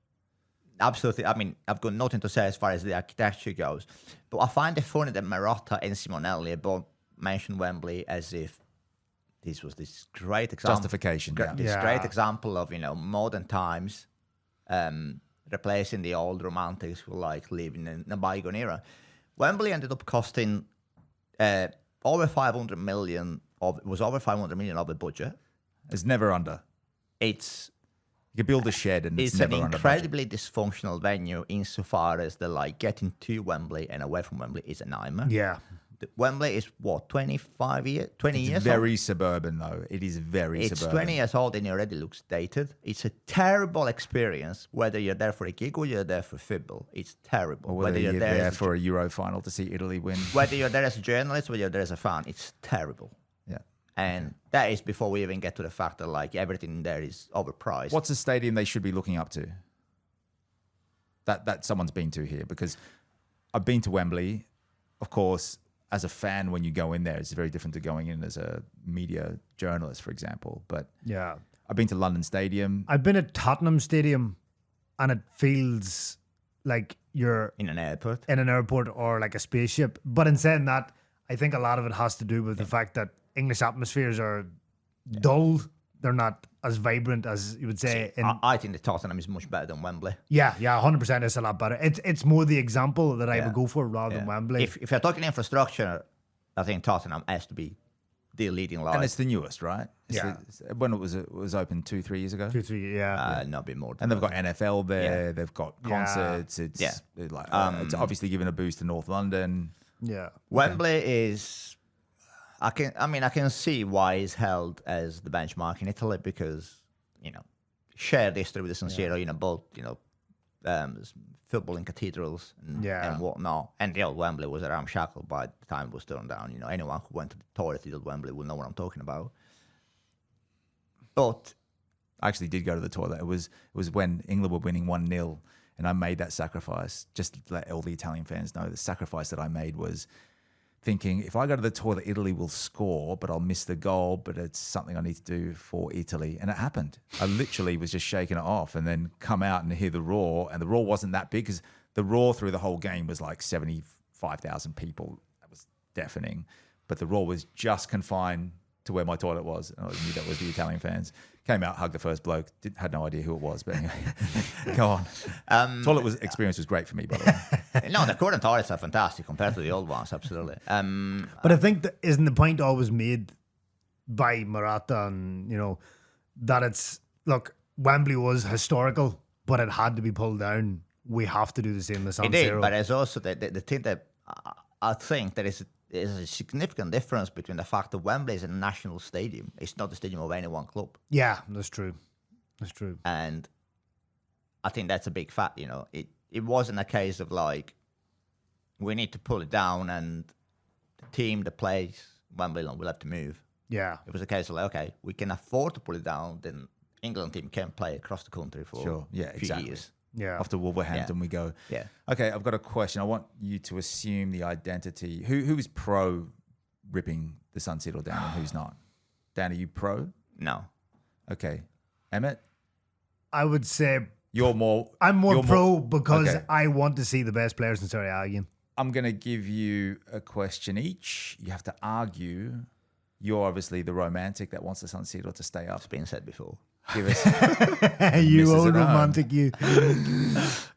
absolutely. I mean, I've got nothing to say as far as the architecture goes, but I find it funny that Marotta and Simonelli both mentioned Wembley as if this was this great example, Justification, gr- yeah. this Yeah. great example of you know modern times, um, replacing the old romantics who like living in a bygone era. Wembley ended up costing uh, over 500 million of was over 500 million of the budget. It's never under. It's You could build a shed and it's, it's an never under. budget. incredibly dysfunctional venue insofar as the like getting to Wembley and away from Wembley is a nightmare. Yeah. The- Wembley is what 25 years, 20 years. It's old? very suburban though. It is very It's suburban. 20 years old and it already looks dated. It's a terrible experience, whether you're there for a gig or you're there for football. It's terrible. Or whether, you're, there, as a- for a Euro final to see Italy win. whether you're there as a journalist, whether you're there as a fan, it's terrible. Yeah. And that is before we even get to the fact that like everything there is overpriced. What's a stadium they should be looking up to? That that someone's been to here because I've been to Wembley. Of course, as a fan, when you go in there, it's very different to going in as a media journalist, for example. But Yeah. I've been to London Stadium. I've been at Tottenham Stadium and it feels like you're in an airport? in an airport or like a spaceship. But in saying that, I think a lot of it has to do with the fact that English atmospheres are dull. They're not as vibrant as you would say in I, I think the Tottenham is much better than Wembley. Yeah, yeah, hundred percent. It's a lot better. It's it's more the example that I Yeah. would go for rather Yeah. than Wembley. If, if you're talking infrastructure, I think Tottenham has to be the leading and line. it's the newest, right? It's Yeah. the- it's- when it was it was open two, three years ago. Two, three, yeah, Uh, not be more. Than And they've that. got NFL there. They've got Yeah. Um, concerts. It's Yeah. it like uh, it's obviously given a boost to North London. yeah, Wembley is. I can. I mean, I can see why it's held as the benchmark in Italy because you know shared history with the San Siro. You know, both you know um, s- footballing cathedrals and, Yeah. and whatnot. And the old Wembley was a ramshackle by the time it was torn down. You know, anyone who went to the tour at the old Wembley will know what I'm talking about. But I actually did go to the toilet. It was it was when England were winning one 0 and I made that sacrifice. Just to let all the Italian fans know the sacrifice that I made was thinking if I go to the toilet, Italy will score, but I'll miss the goal. But it's something I need to do for Italy, and it happened. I literally was just shaking it off, and then come out and hear the roar, and the roar wasn't that big because the roar through the whole game was like seventy five thousand people. That was deafening, but the roar was just confined to where my toilet was, and I knew that was the Italian fans. Came out, hugged the first bloke, did, had no idea who it was, but anyway, go on. toilet was, experience was great for me, by the way. Eh, no, the current toilets are fantastic compared to the old ones. Absolutely. Um, But I think that isn't the point always made by Maratta and you know that it's look Wembley was historical, but it had to be pulled down. We have to do the same as San It did, Siro. but it's also the, the, the thing that I, I think there is a, is a significant difference between the fact that Wembley is a national stadium. It's not the stadium of any one club, yeah, that's true. That's true. and I think that's a big fact. You know, it it wasn't a case of like we need to pull it down and the team, the place, Wembley, will have to move. Yeah, It was a case of like, okay, we can afford to pull it down, then England team can play across the country for Sure. Yeah, a few exactly. years. yeah. After Wolverhampton, we go. Yeah. Okay, I've got a question. I want you to assume the identity. Who who is pro ripping the Sun Citadel down and who's not? Dan, are you pro? No, Okay, Emmett, I would say you're more. I'm more you're pro because okay. I want to see the best players in Serie A again. I'm gonna give you a question each. You have to argue. You're obviously the romantic that wants the Sun Citadel to stay up. it's been said before. Give us. you Misses old it on. romantic, you.